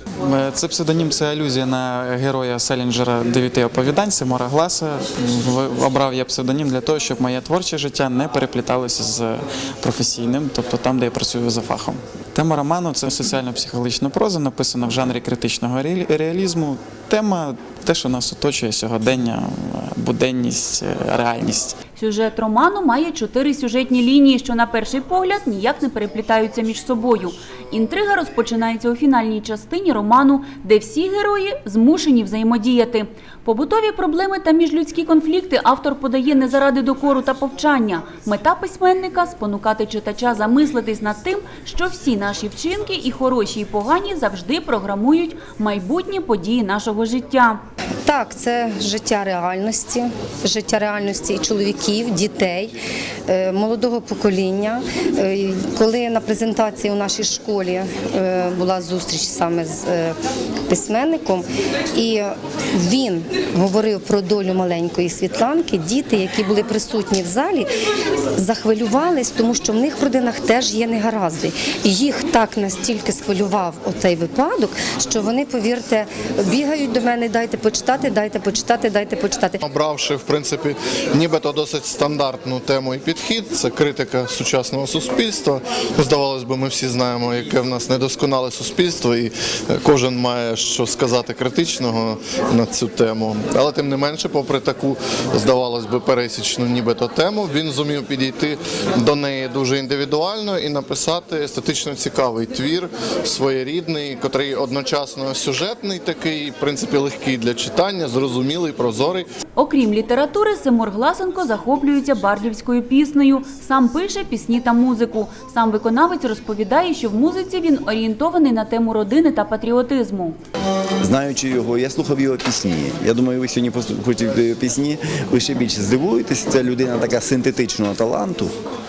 Це псевдонім, це алюзія на героя Селінджера дев'яти оповідань Симора Гласа. Обрав я псевдонім для того, щоб моє творче життя не перепліталося з професійним, тобто там, де я працюю за фахом. Тема роману це соціально-психологічна проза, написана в жанрі критичного реалізму. Тема те, що нас оточує сьогодення, е, буденність, е, реальність. Сюжет роману має чотири сюжетні лінії, що на перший погляд ніяк не переплітаються між собою. Інтрига розпочинається у фінальній частині роману, де всі герої змушені взаємодіяти. Побутові проблеми та міжлюдські конфлікти автор подає не заради докору та повчання. Мета письменника спонукати читача замислитись над тим, що всі наші вчинки, і хороші, і погані, завжди програмують майбутні події нашого життя. Так, це життя реальності, життя реальності і чоловіків, дітей, е, молодого покоління. Е, Коли на презентації у нашій школі е, була зустріч саме з письменником, і він говорив про долю маленької світланки, діти, які були присутні в залі, захвилювались, тому що в них в родинах теж є негаразди. І їх так настільки схвилював отей випадок, що вони, повірте, бігають до мене, дайте почитати, дайте почитати, дайте почитати. Обравши в принципі нібито досить стандартну тему і підхід, це критика сучасного суспільства. Здавалось би, ми всі знаємо, яке в нас недосконале суспільство, і кожен має що сказати критичного на цю тему. Але тим не менше, попри таку, здавалось би, пересічну нібито тему, він зумів підійти до неї дуже індивідуально і написати естетично цікавий твір, своєрідний, котрий одночасно сюжетний, такий, в принципі, легкий для читання, зрозумілий, прозорий. Окрім літератури, Симор Гласенко захоплюється бардівською піснею. Сам пише пісні та музику. Сам виконавець розповідає, що в музиці він орієнтований на тему родини та патріотизму. Знаючи його, я слухав його пісні. Я думаю, ви сьогодні послухаєте пісні, ви ще більше здивуєтесь. Це людина така синтетичного таланту.